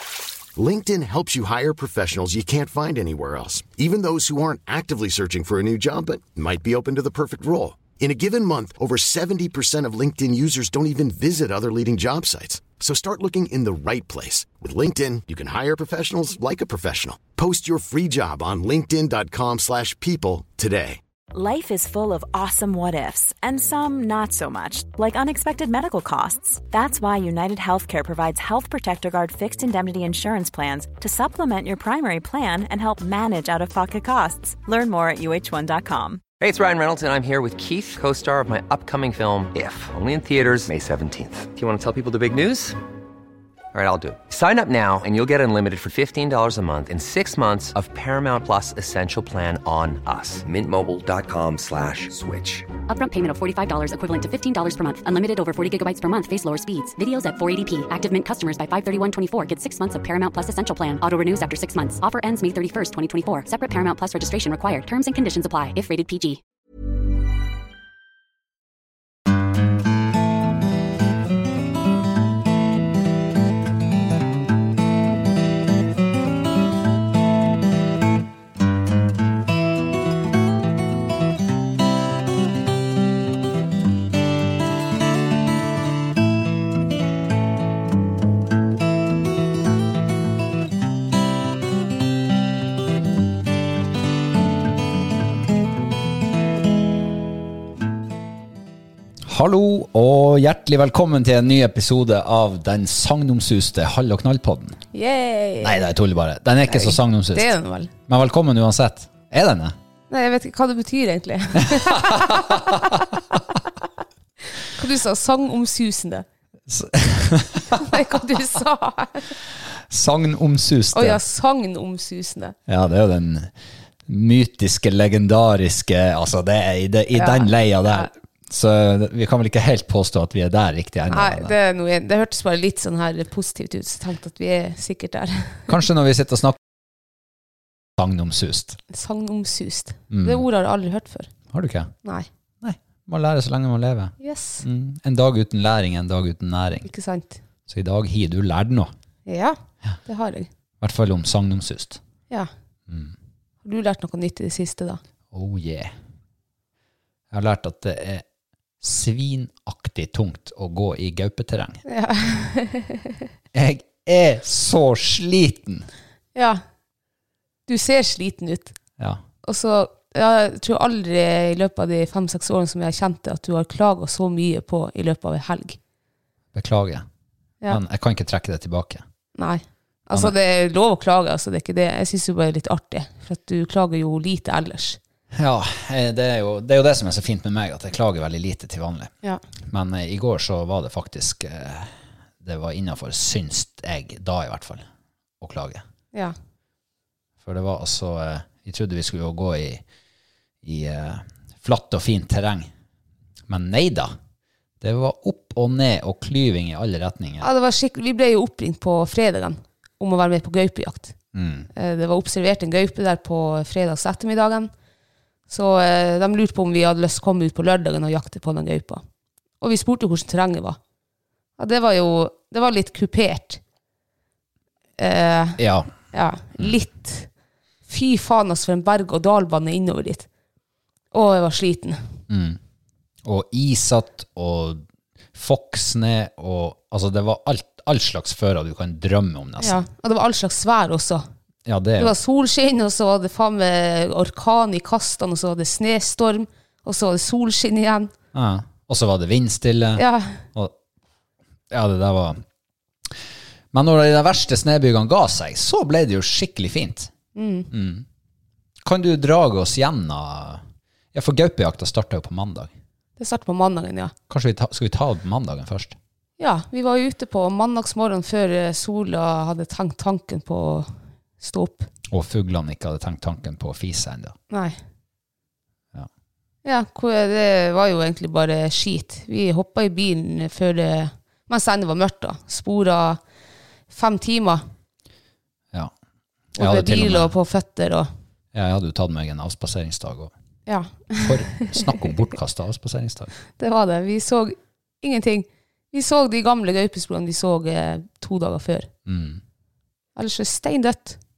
LinkedIn helps you hire professionals you can't find anywhere else, even those who aren't actively searching for a new job but might be open to the perfect role. In a given month, over 70% of LinkedIn users don't even visit other leading job sites. So start looking in the right place. With LinkedIn, you can hire professionals like a professional. Post your free job on linkedin.com/people slash people today. Life is full of awesome what ifs, and some not so much, like unexpected medical costs. That's why United Healthcare provides Health Protector Guard fixed indemnity insurance plans to supplement your primary plan and help manage out of pocket costs. Learn more at uh1.com. Hey, it's Ryan Reynolds, and I'm here with Keith, co star of my upcoming film, If, only in theaters, May 17th. Do you want to tell people the big news? All right, I'll do it. Sign up now and you'll get unlimited for $15 a month in six months of Paramount Plus Essential Plan on us. Mintmobile.com slash switch. Upfront payment of $45 equivalent to $15 per month. Unlimited over 40 gigabytes per month. Face lower speeds. Videos at 480p. Active Mint customers by 531.24 get six months of Paramount Plus Essential Plan. Auto renews after six months. Offer ends May 31st, 2024. Separate Paramount Plus registration required. Terms and conditions apply if rated PG. Hallo og hjertelig velkommen til en ny episode av den sagnomsuste Hall og knall-podden. Yay. Nei, det er tull bare. Den er ikke så sagnomsust. Det er den vel. Men velkommen uansett. Er den det? Nei, jeg vet ikke hva det betyr egentlig. hva du sa? Sangomsusende. Nei, hva du sa? Sagnomsuste. Å ja, sagnomsusende. Ja, det er jo den mytiske, legendariske Altså, det er i, det, i Ja. den leia der. Så vi kan vel ikke helt påstå at vi er der riktig ennå. Nei, men det, er noe, det hørtes bare litt sånn her positivt ut, så jeg tenkte at vi er sikkert der. Kanskje når vi sitter og snakker sagnomsust. Mm. Sagnomsust. Det ordet har jeg aldri hørt før. Har du ikke? Nei. Nei. Man lærer så lenge man lever. Yes. Mm. En dag uten læring er en dag uten næring. Ikke sant? Så i dag har du lært noe. Ja, det har jeg. I hvert fall om sagnomsust. Mm. Ja. Har du lært noe nytt i det siste, da? Oh yeah. Jeg har lært at det er svinaktig tungt å gå i gaupeterreng. jeg er så sliten! Ja. Du ser sliten ut. Ja. Og så, jeg tror aldri i løpet av de fem-seks årene som jeg har kjent det, at du har klaga så mye på i løpet av en helg. Beklager. Ja. Men jeg kan ikke trekke det tilbake. Nei. Altså, det er lov å klage, altså, det er ikke det. Jeg syns jo bare det er litt artig, for at du klager jo lite ellers. Ja, eh, det er, jo, det er jo det som er så fint med meg, at jeg klager veldig lite til vanlig. Ja. Men eh, i går så var det faktisk eh, Det var innafor, syns jeg, da i hvert fall, å klage. Ja. For det var altså eh, Vi trodde vi skulle jo gå i, i eh, flatt og fint terreng. Men nei da. Det var opp og ned og klyving i alle retninger. det var skikk- Vi ble jo oppringt på fredagen om å være med på gaupejakt. Mm. Eh, Det var observert en gaupe der på fredags ettermiddagen. Så eh, de lurte på om vi hadde lyst til å komme ut på lørdagen og jakte på den gaupa. Og vi spurte jo hvordan terrenget var. Ja, det var jo det var litt kupert. Eh, Ja. ja, litt. Fy faen, altså, for en berg-og-dal-bane innover dit. Å, jeg var sliten. Og isatt og foksne og Altså, det var alt, all slags fører du kan drømme om, Ja, nesten. og det var all slags vær også. Ja, det er Det jo var solskinn, og så var det faen meg orkan i kastene, og så var det snestorm, og så var det solskinn igjen. ja. Og så var det vindstille. Ja, Og, ja, det der var Men når de verste snøbyggene ga seg, så ble det jo skikkelig fint. Mm. Kan du drage oss gjennom Ja, for gaupejakta starta jo på mandag. det startet på mandagen, ja. Kanskje vi ta, Skal vi ta mandagen først? Ja, vi var jo ute på mandagsmorgen før eh, sola hadde tenkt tanken på å stå opp. Og fuglene ikke hadde tenkt tanken på å fise ennå. Nei. Ja. Ja, hvor- det var jo egentlig bare skit. Vi hoppa i bilen før det, mens det ennå var mørkt, da. Spora fem timer. Ja. Jeg Og hadde, ble til og bil og med, på føtter og Ja, jeg hadde jo tatt meg en avspaseringsdag òg. Ja, For snakk om bortkasta avspaseringsdag. det var det. Vi så ingenting. Vi så de gamle gaupesporene vi så eh, to dager før. Mm. Ellers er det steindødt.